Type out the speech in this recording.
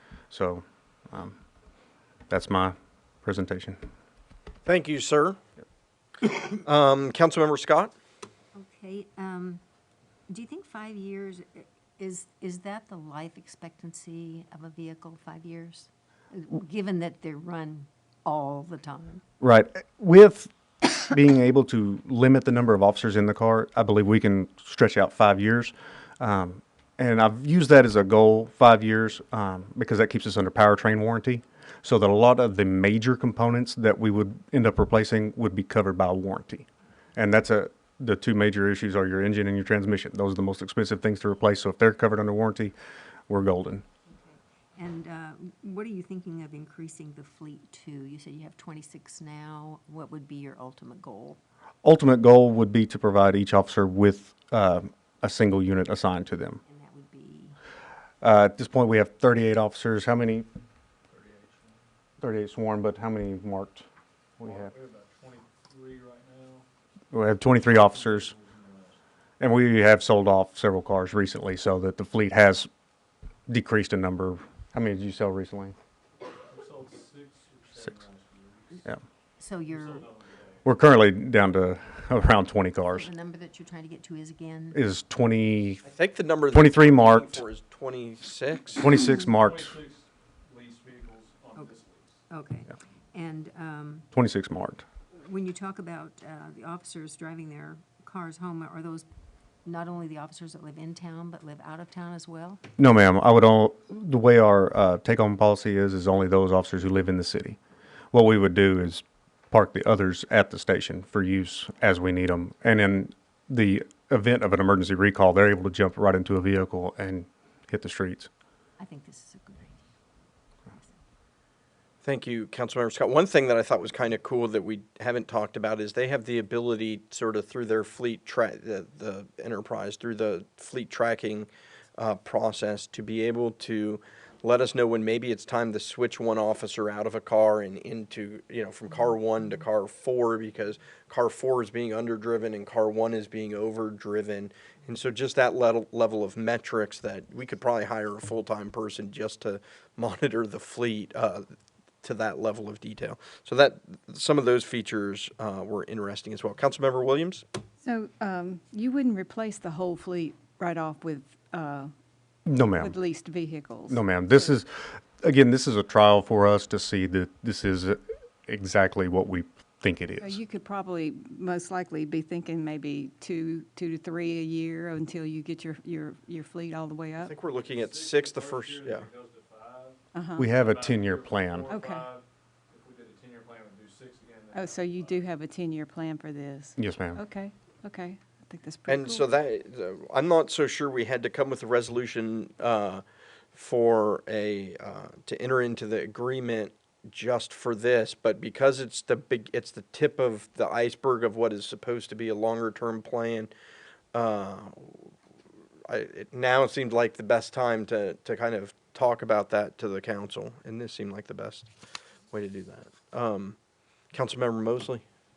So, um, that's my presentation. Thank you, sir. Um, Councilmember Scott? Okay, um, do you think five years, i- is, is that the life expectancy of a vehicle, five years? Uh, Given that they run all the time? Right. With being able to limit the number of officers in the car, I believe we can stretch out five years. Um, and I've used that as a goal, five years, um, because that keeps us under powertrain warranty. So that a lot of the major components that we would end up replacing would be covered by warranty. And that's a, the two major issues are your engine and your transmission. Those are the most expensive things to replace. So if they're covered under warranty, we're golden. And uh, what are you thinking of increasing the fleet to? You said you have 26 now, what would be your ultimate goal? Ultimate goal would be to provide each officer with uh, a single unit assigned to them. And that would be, Uh, at this point, we have 38 officers. How many? 38 sworn, but how many marked? We have, We're about twenty-three right now. we have 23 officers. And we have sold off several cars recently so that the fleet has decreased in number. How many did you sell recently? We sold six or seven Six. last year. Yeah. so your, Sold out today. We're currently down to around 20 cars. the number that you're trying to get to is again? Is 20, I think the number. that 23 you're looking marked. For is 26. 26 marked, Twenty-six leased vehicles on this lease. Okay. And um, 26 marked. when you talk about uh, the officers driving their cars home, are those not only the officers that live in town, but live out of town as well? No, ma'am. I would all, the way our uh, take-home policy is, is only those officers who live in the city. What we would do is park the others at the station for use as we need them. And in the event of an emergency recall, they're able to jump right into a vehicle and hit the streets. I think this is a good idea. Thank you, Councilmember Scott. One thing that I thought was kind of cool that we haven't talked about is they have the ability, sort of through their fleet track, the, the enterprise, through the fleet tracking uh, process, to be able to let us know when maybe it's time to switch one officer out of a car and into, you know, from car one to car four because car four is being underdriven and car one is being overdriven. And so just that level, level of metrics that we could probably hire a full-time person just to monitor the fleet, uh, to that level of detail. So that some of those features uh, were interesting as well. Councilmember Williams, So um, you wouldn't replace the whole fleet right off with, uh, No, ma'am. with leased vehicles? No, ma'am. This is, again, this is a trial for us to see that this is exactly what we think it So is. you could probably, most likely, be thinking maybe two, two to three a year until you get your, your, your fleet all the way I up? think we're looking at six the first, year, yeah. then it goes to five. We have a About ten-year year plan. four, uh-huh. Okay. five. If we did a ten-year plan, we'd do six again. then Oh, so you do have a 10-year plan for this? Yes, ma'am. Okay, okay. I think that's pretty cool. And so that, uh, I'm not so sure we had to come with a resolution uh, for a, uh, to enter into the agreement just for this, but because it's the big, it's the tip of the iceberg of what is supposed to be a longer-term plan, uh, I, it now seemed like the best time to, to kind of talk about that to the council, and this seemed like the best way to do that. Um, Councilmember Mosley?